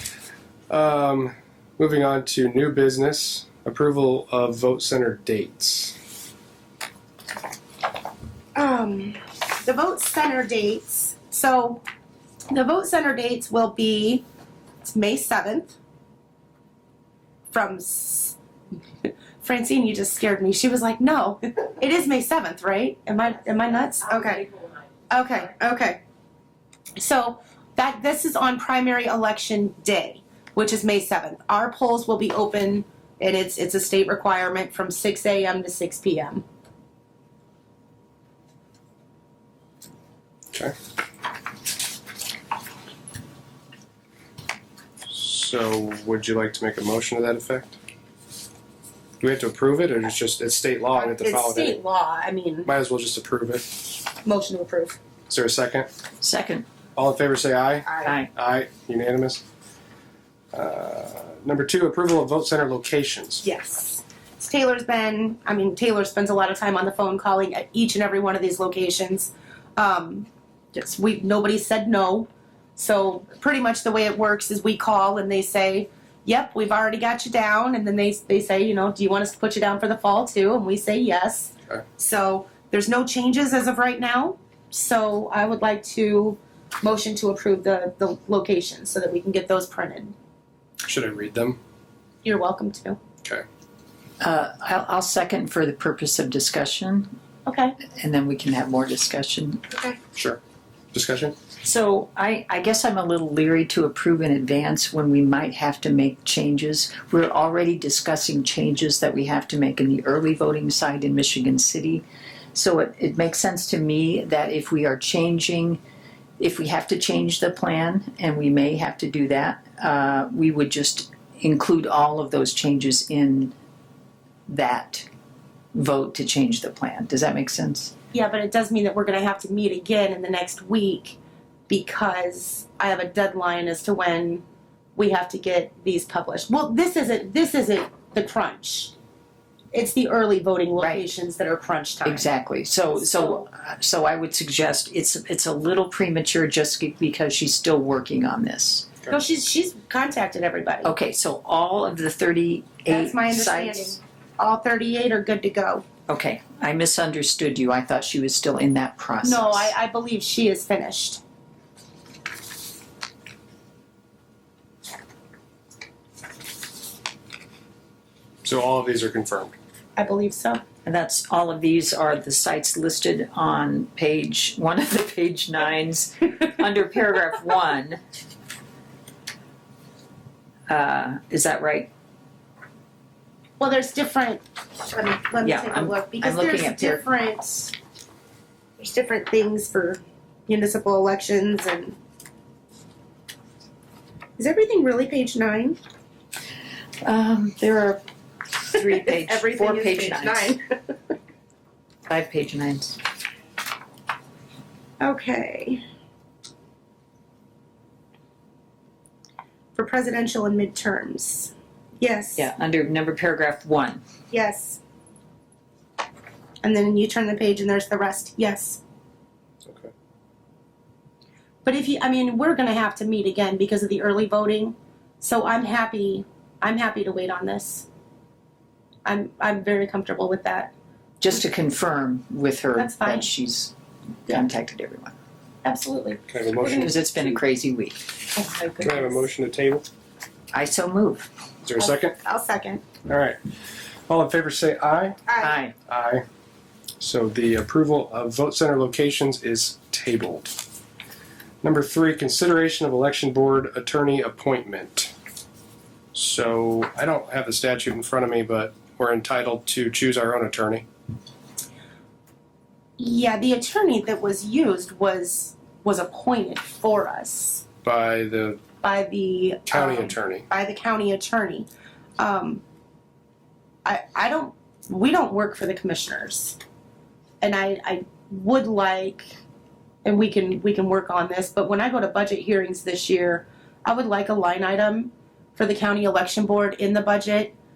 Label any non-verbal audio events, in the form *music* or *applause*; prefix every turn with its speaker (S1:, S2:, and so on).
S1: Um, moving on to new business approval of vote center dates.
S2: um, the vote center dates, so the vote center dates will be it's May seventh from s- Francine, you just scared me. She was like, "No, it is May seventh, right? Am I am I nuts?" Okay, okay, okay. So that this is on primary election day, which is May seventh. Our polls will be open, and it's it's a state requirement from six a.m. to six p.m.
S1: Okay. So would you like to make a motion to that effect? Do we have to approve it or it's just, it's state law and we have to
S2: It's
S1: follow it?
S2: state law, I mean,
S1: Might as well just approve it. Is
S2: motion to approve.
S1: there a second?
S3: Second.
S1: All in favor say aye.
S3: Aye.
S1: Aye, unanimous. Uh, Number two, approval of vote center locations.
S2: Yes. So Taylor's been, I mean, Taylor spends a lot of time on the phone calling at each and every one of these locations. Um, just, we, nobody said no. So pretty much the way it works is we call and they say, yep, we've already got you down. And then they, they say, you know, do you want us to put you down for the fall too? And we say yes.
S1: Sure.
S2: So there's no changes as of right now. So I would like to motion to approve the, the locations so that we can get those printed.
S1: Should I read them?
S2: You're welcome to.
S3: Uh, I'll, I'll second for the purpose of discussion,
S2: Okay.
S3: and then we can have more discussion.
S1: Sure. Discussion?
S3: So I, I guess I'm a little leery to approve in advance when we might have to make changes. We're already discussing changes that we have to make in the early voting side in Michigan City. So it, it makes sense to me that if we are changing, if we have to change the plan, and we may have to do that, uh, we would just include all of those changes in that vote to change the plan. Does that make sense?
S2: Yeah, but it does mean that we're going to have to meet again in the next week because I have a deadline as to when we have to get these published. Well, this isn't this isn't the crunch. It's the early voting
S3: Right.
S2: locations that are crunch time.
S3: Exactly. So, so, so I would suggest it's it's a little premature just ge- because she's still working on this.
S2: No, she's she's contacted everybody.
S3: Okay, so all of the thirty-eight
S2: That's my understanding.
S3: Oh, sites.
S2: All 38 are good to go.
S3: Okay, I misunderstood you. I thought she was still in that process.
S2: No, I, I believe she is finished.
S1: So all of these are confirmed.
S2: I believe
S3: *laughs*
S2: so.
S3: And that's all of these are the sites listed on page one of the page nines under paragraph one. Uh, is that right?
S2: Well, there's different. Let me, let me
S3: Yeah,
S2: take a
S3: I'm-
S2: look because
S3: I'm looking
S2: there's
S3: at their-
S2: different. There's different things for municipal elections and. Is everything really page nine?
S3: Um, there are *laughs* three page,
S2: everything
S3: four
S2: is
S3: page
S2: page
S3: nines.
S2: nine. *laughs*
S3: Five page nines.
S2: Okay. For presidential and midterms. Yes.
S3: Yeah, under number paragraph one.
S2: Yes. And then you turn the page and there's the rest. Yes.
S1: Okay.
S2: But if you, I mean, we're gonna have to meet again because of the early voting, so I'm happy, I'm happy to wait on this. I'm, I'm very comfortable with that,
S3: Just to confirm with her
S2: That's fine.
S3: that she's contacted everyone.
S2: absolutely.
S1: Can I have a motion?
S3: Because it's been a crazy week.
S2: Oh
S1: Can I
S2: my
S1: have a
S2: goodness.
S1: motion to table?
S3: I so move.
S1: Is there a second?
S2: I'll second.
S1: All right. All in favor say aye.
S3: Aye.
S1: Aye. So the approval of vote center locations is tabled. Number three, consideration of election board attorney appointment. So I don't have the statute in front of me, but we're entitled to choose our own attorney.
S2: Yeah, the attorney that was used was, was appointed for us
S1: by the
S2: by the.
S1: county
S2: um,
S1: attorney.
S2: By the county attorney. Um, I, I don't, we don't work for the commissioners. And I, I would like, and we can, we can work on this, but when I go to budget hearings this year, I would like a line item for the county election board in the budget